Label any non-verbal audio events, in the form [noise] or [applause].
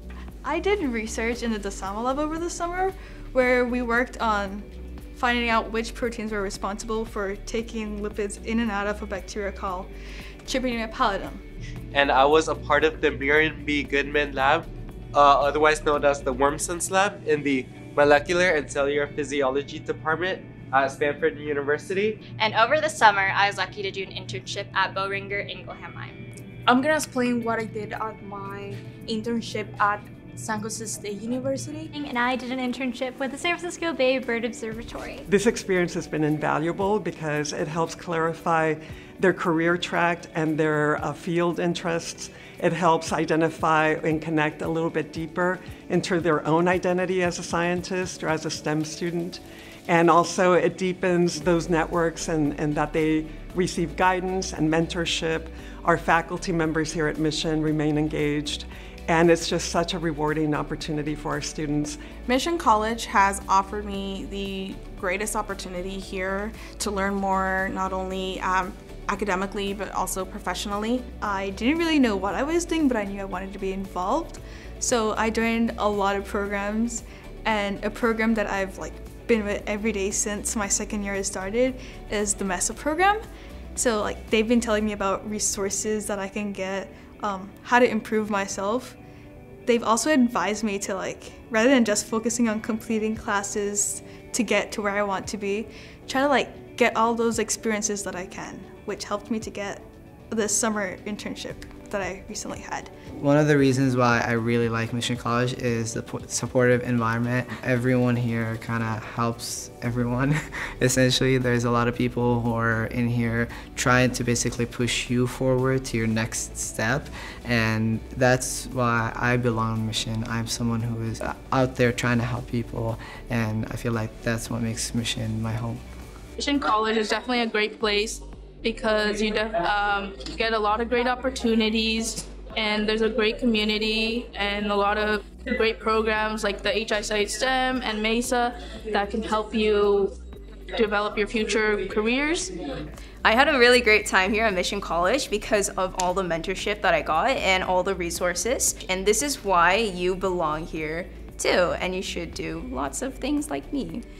I did research in the Dasama lab over the summer where we worked on finding out which proteins were responsible for taking lipids in and out of a bacteria called Treponema pallidum. And I was a part of the Miriam B. Goodman lab, uh, otherwise known as the WormSense lab in the Molecular and Cellular Physiology Department at Stanford University. And over the summer, I was lucky to do an internship at Boehringer Ingelheim. I'm gonna explain what I did at my internship at San Jose State University. And I did an internship with the San Francisco Bay Bird Observatory. This experience has been invaluable because it helps clarify their career track and their uh, field interests. It helps identify and connect a little bit deeper into their own identity as a scientist or as a STEM student. And also it deepens those networks and, and that they receive guidance and mentorship. Our faculty members here at Mission remain engaged and it's just such a rewarding opportunity for our students. Mission College has offered me the greatest opportunity here to learn more, not only um, academically but also professionally. I didn't really know what I was doing, but I knew I wanted to be involved. So I joined a lot of programs, and a program that I've like been with every day since my second year started is the MESA program. So like they've been telling me about resources that I can get um, how to improve myself. They've also advised me to like, rather than just focusing on completing classes to get to where I want to be, try to like get all those experiences that I can, which helped me to get this summer internship that I recently had. One of the reasons why I really like Mission College is the supportive environment. Everyone here kind of helps everyone. [laughs] Essentially, there's a lot of people who are in here trying to basically push you forward to your next step. And that's why I belong to Mission. I'm someone who is uh, out there trying to help people. And I feel like that's what makes Mission my home. Mission College is definitely a great place because you um, get a lot of great opportunities and there's a great community and a lot of great programs like the HSI STEM and MESA that can help you develop your future careers. I had a really great time here at Mission College because of all the mentorship that I got and all the resources. And this is why you belong here too, and you should do lots of things like me.